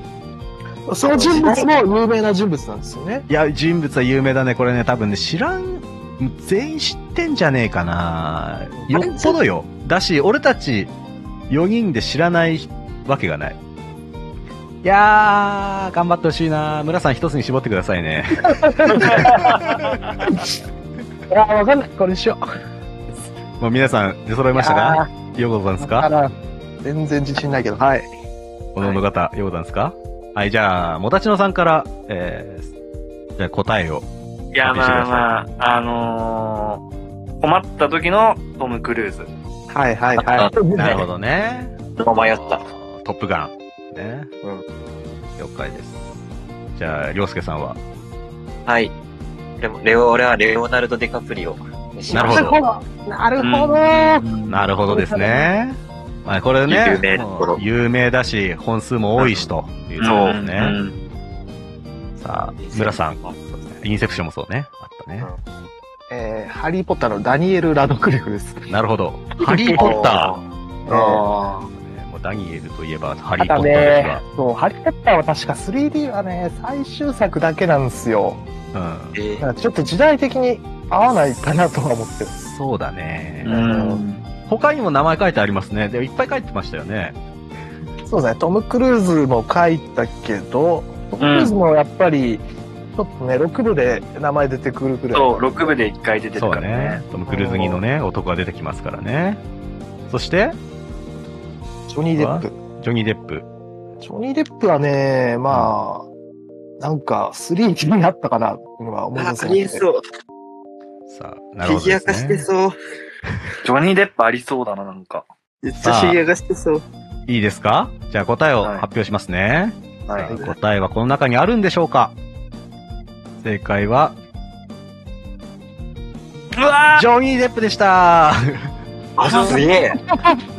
んその人物も有名な人物なんですよね。いや、人物は有名だね。これね、多分ね、知らん、全員知ってんじゃねえかな。よっぽどよ。だし、俺たち4人で知らないわけがない。いやー、頑張ってほしいな。村さん一つに絞ってくださいね。あー、わかんない。これにしよ う。もう皆さん出揃いましたかようございますあから、全然自信ないけど。はい。おのの方、ようございますかはい、じゃあ、もたちのさんから、えー、じゃあ答えを。いや、まあまあ、あのー、困った時のトム・クルーズ。はいはいはなるほどね。迷った。トップガン。ね。了解です。じゃあ、りょうすけさんは。はい。でも、レオ、俺はレオナルド・ディカプリオ。なるほど。なるほほどど。なるほどですね。まあ、これね、有名なところもう有名だし、本数も多いしというところですね。うんさあ、村さん、インセプションもそうね。あったね。 えー、ハリーポッターのダニエル・ラドクリフです。なるほど。ハリー・ポッタああ。ー。ねもうダニエルといえば、ハリたー・ポッだターですね、そう、ハリー・ポッターは確か 3D はね、最終作だけなんですよ。が。うん。えだからちょっと時代的に合わないかなとは思ってる。そうだね、うん。他にも名前書いてありますね。で、いっぱい書いてましたよね。そうですね、トム・クルーズも書いたけど、トム・クルーズもやっぱり、ちょっとね、6部で名前出てくるくらい。そう、6部で1回出てるそかうらねね。。トム・クルーズにのね、男が出てきますからね。そして、ジョニー・デップ。ジョニー・デップ。ジョニー・デップはね、まあ、なんか 3D になったかなっていうのは思いますね。う。さあ、なるほどです、ね。そう。ジョニー・デップありそうだな、なんか。めっちゃフィギュア化してそう。いいですかじゃあ答えをはい発表しますね。はいさあ答えはこの中にあるんでしょうか正解は、うわジョニー・デップでしたあ、すげえ。